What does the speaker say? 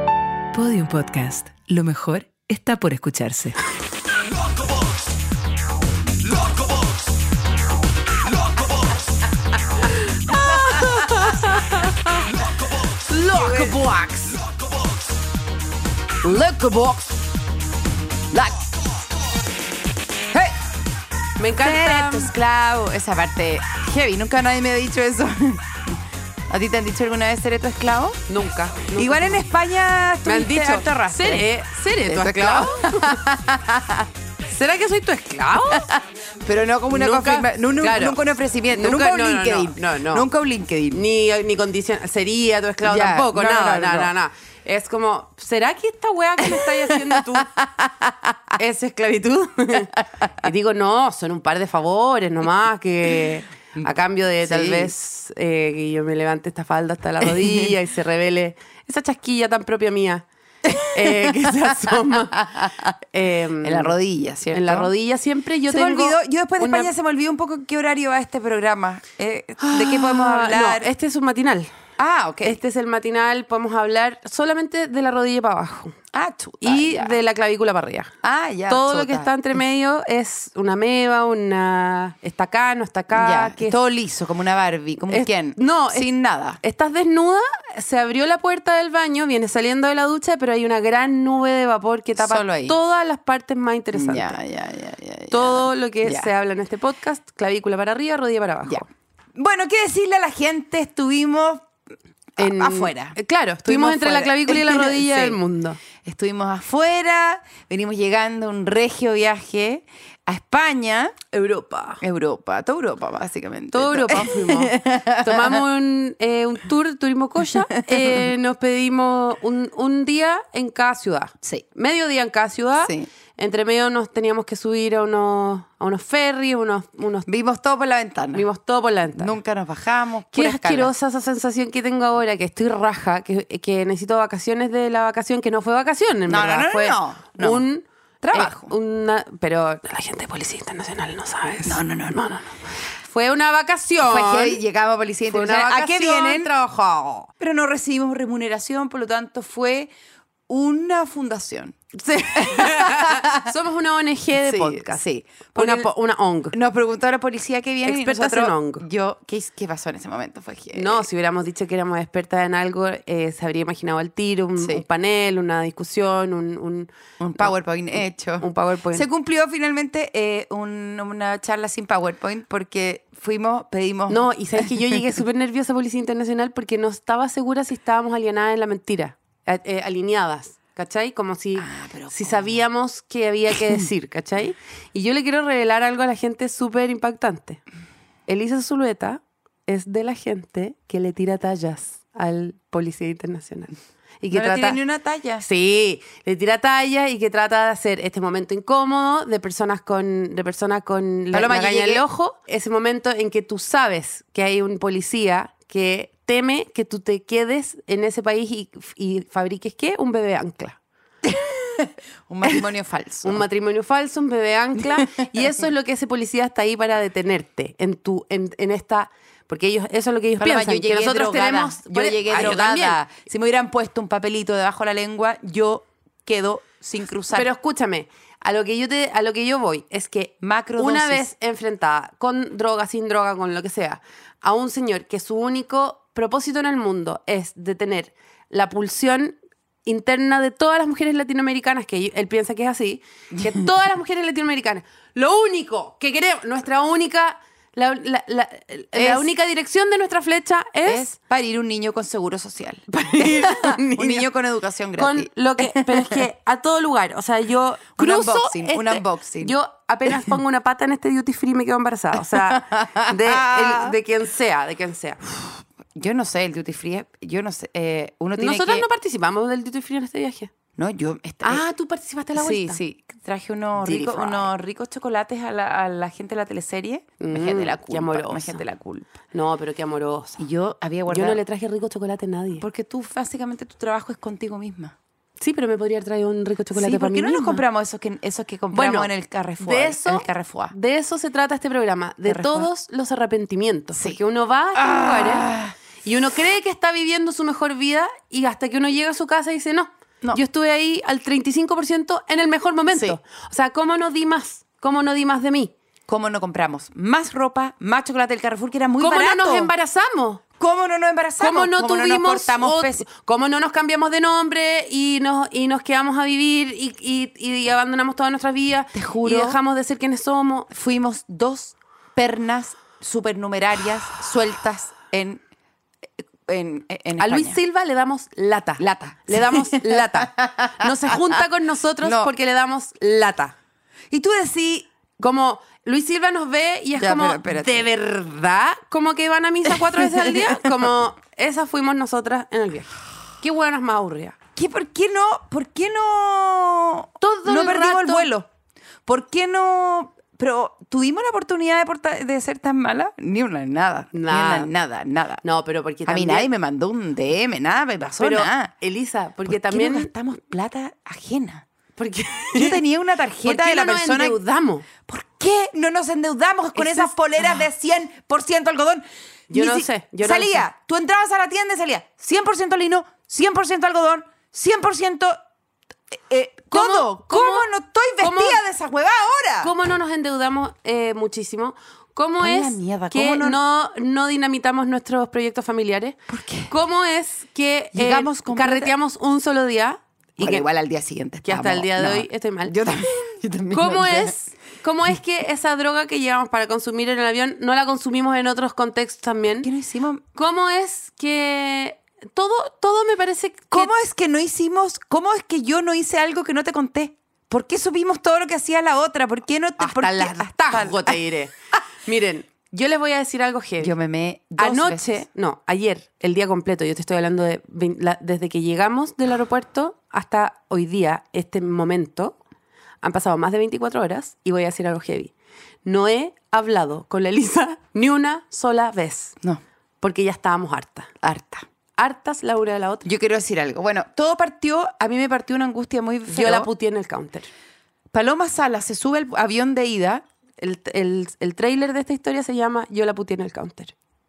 Podium Podcast. Lo mejor está por escucharse. Locobox. Locobox. Me encanta. tu esclavo. Esa parte heavy. Nunca nadie me ha dicho eso. ¿A ti te han dicho alguna vez seré tu esclavo? Nunca. nunca. Igual en España me han dicho, harto. ¿seré, seré tu ¿Tu esclavo? ¿Será que soy tu esclavo? Pero no como una Nunca, claro. nunca un ofrecimiento. Nunca- Nunca, un no, LinkedIn. no, no, no. Nunca un LinkedIn. Ni, ni condición. Sería tu esclavo Ya, tampoco. no, nada, no, nada, no. nada, nada. Es como, ¿será que esta weá que me estás haciendo tú es esclavitud? y digo, no, son un par de favores nomás que a cambio de tal vez eh, que yo me levante esta falda hasta la rodilla y se revele esa chasquilla tan propia mía eh, que se asoma em, En la rodilla, ¿cierto? En la rodilla siempre yo se tengo me olvidó, yo después de una- España se me olvidó un poco qué horario va este programa. Eh, ¿De qué podemos Ah, hablar? no, este es un matinal. Ah, ok. Este es el matinal, podemos hablar solamente de la rodilla para abajo ah, chuta, y ya. de la clavícula para arriba. Ah, ya. Todo lo que está entre medio es una meba, una... Está acá, no está acá. Ya, que es- todo liso, como una Barbie, como es- Ken. no, es- sin nada. Estás desnuda, se abrió la puerta del baño, vienes saliendo de la ducha, pero hay una gran nube de vapor que tapa Solo ahí. todas las partes más interesantes. Ya, ya, ya, ya. Todo lo que se habla en este podcast, clavícula para arriba, rodilla para abajo. Ya. Bueno, ¿qué decirle a la gente? Estuvimos En- afuera. eh, Claro, estuvimos entre la clavícula y la rodilla Sí. del mundo. Estuvimos afuera, venimos llegando a un regio viaje a España, Europa. Europa, toda Europa básicamente. Toda Europa fuimos. Tomamos un, eh, un tour, turismo Coya. eh, nos pedimos un, un día en cada ciudad. Sí. Medio día en cada ciudad. Sí. Entre medio nos teníamos que subir a unos, a unos ferries, unos, unos, Vimos todo por la ventana. vimos todo por la ventana. Nunca nos bajamos. Qué pura escala. asquerosa esa sensación que tengo ahora, que estoy raja, que, que necesito vacaciones de la vacación, que no fue vacación, en No, verdad. no, no, fue no, no. un Trabajo. eh, una, pero la gente de Policía Internacional no sabe eso. No, no, no, no. Fue una vacación. Fue heavy, llegamos a Policía Internacional. ¿A qué vienen? Trabajo. Pero no recibimos remuneración, por lo tanto fue una fundación. Sí. Somos una ONG de Sí, podcast. sí. Una, po- una ONG. Nos preguntó la policía que viene Expertas nosotros, en hong. Yo, ¿qué, ¿qué pasó en ese momento? Fue que- No, si hubiéramos dicho que éramos expertas en algo, eh, se habría imaginado al tiro, un, Sí. un panel, una discusión, un, un, un PowerPoint hecho. un PowerPoint. Se cumplió finalmente eh, un- una charla sin PowerPoint porque fuimos, pedimos... No, y sabes que yo llegué súper nerviosa a Policía Internacional porque no estaba segura si estábamos alienadas en la mentira, eh, alineadas, ¿cachai? Como si, Ah, si sabíamos qué había que decir, ¿cachai? Y yo le quiero revelar algo a la gente súper impactante. Elisa Zulueta es de la gente que le tira tallas al Policía Internacional. Y que no le trata... tiré ni una talla. Sí, le tira talla y que trata de hacer este momento incómodo de personas con, de personas con la, Paloma, la caña en el ojo. Ese momento en que tú sabes que hay un policía que teme que tú te quedes en ese país y, y fabriques, ¿qué? Un bebé ancla. Un matrimonio falso. Un matrimonio falso, un bebé ancla. y eso es lo que ese policía está ahí para detenerte en, tu, en, en esta... Porque ellos, eso es lo que ellos Paloma, piensan. yo que llegué nosotros drogada. tenemos... Yo llegué Ah, yo drogada. si me hubieran puesto un papelito debajo de la lengua, yo quedo sin cruzar. Pero escúchame, a lo que yo te, a lo que yo voy es que Macrodosis. una vez enfrentada con droga, sin droga, con lo que sea, a un señor que su único propósito en el mundo es detener la pulsión interna de todas las mujeres latinoamericanas, que él piensa que es así, que todas las mujeres latinoamericanas, lo único que queremos, nuestra única, la, la- la- la Es- única dirección de nuestra flecha es, es parir un niño con seguro social. un un niño con educación con gratis. lo que pero es que a todo lugar o sea yo Un cruzo unboxing, este- un unboxing. yo apenas pongo una pata en este duty free me quedo embarazada o sea de, el- de quien sea de quien sea Yo no sé, el duty free, yo no sé. eh, uno tiene nosotros que... no participamos del duty free en este viaje No, yo... ah tú participaste en la sí, vuelta sí. Traje unos, ricos, free. unos ricos chocolates a la, a la gente de la teleserie. Mm, Imagínate la qué culpa. amorosa. Imagínate la culpa. no pero qué amorosa Y yo había yo guardado... no le traje rico chocolate a nadie Porque tú, básicamente, tu trabajo es contigo misma. Sí, pero me podría haber traído un rico chocolate Sí, para ¿por mí qué no nos compramos esos que, esos que compramos Bueno, en el Carrefour? de eso, en el Carrefour. de eso se trata este programa, de Carrefour. todos los arrepentimientos. Sí. Porque uno va a Ah. lugares y uno cree que está viviendo su mejor vida y hasta que uno llega a su casa y dice, no, No. yo estuve ahí al 35% en el mejor momento. Sí. O sea, ¿cómo no di más? ¿Cómo no di más de mí? ¿Cómo no compramos más ropa, más chocolate del Carrefour, que era muy ¿Cómo barato? no nos embarazamos? ¿Cómo no nos embarazamos? ¿Cómo no nos tuvimos cómo no nos cambiamos de nombre y nos, y nos quedamos a vivir y, y- y abandonamos todas nuestras vidas Te juro. y dejamos de ser quienes somos? Fuimos dos pernas supernumerarias sueltas en, en, en A Luis. Silva le damos lata. Lata. Le damos lata. No se junta con nosotros No. porque le damos lata. Y tú decís, Como Luis Silva nos ve y es Ya, como. ¿de verdad? Como que van a misa cuatro veces al día. Como esas fuimos nosotras en el viaje. Qué buenas más aburridas. ¿qué, ¿por qué no? ¿Por qué no? Todo no el perdimos el vuelo. ¿Por qué no? Pero tuvimos la oportunidad de, porta- de ser tan mala. Ni una, nada. Nada. Ni una, nada, nada. No, pero porque A mí también... nadie me mandó un DM, nada, me pasó Pero, nada. Elisa, porque ¿Por qué también... no gastamos plata ajena? Porque... Yo tenía una ¿Por tarjeta qué de la no nos persona. endeudamos? ¿Por qué no nos endeudamos con esas es- poleras de 100% algodón? Yo Ni no si- sé, yo no salía, sé. tú entrabas a la tienda y salía 100% lino, 100% algodón, 100% eh, eh, ¿Cómo- todo. ¿Cómo, cómo- no estoy vestida cómo- de esa hueva ahora? ¿Cómo no nos endeudamos eh, muchísimo? ¿Cómo es mierda, que ¿cómo no... no- No, dinamitamos nuestros proyectos familiares? ¿Por qué? ¿Cómo es que Llegamos carreteamos un solo día? Y Bueno, que, igual al día siguiente. que hasta el día de no. hoy estoy mal. Yo también. yo también ¿Cómo es, ¿Cómo es que esa droga que llevamos para consumir en el avión no la consumimos en otros contextos también? ¿Qué no hicimos? ¿Cómo es que todo, todo me parece que ¿Cómo es que no hicimos? ¿Cómo es que yo no hice algo que no te conté? ¿Por qué supimos todo lo que hacía la otra? ¿Por qué no te hasta qué- las hasta- te diré? Miren, yo les voy a decir algo heavy. Yo me me Anoche, veces. no, ayer, el día completo, yo te estoy hablando de la- desde que llegamos del aeropuerto hasta hoy día, este momento, han pasado más de 24 horas y voy a decir algo heavy. No he hablado con la Elisa ni una sola vez, No, porque ya estábamos hartas. harta. Hartas la una de la otra. Yo quiero decir algo. Bueno, todo partió, a mí me partió una angustia muy fea. Yo la puteé en el counter. Paloma Sala se sube al avión de ida. El, el, el trailer de esta historia se llama Yo la puteé en el counter.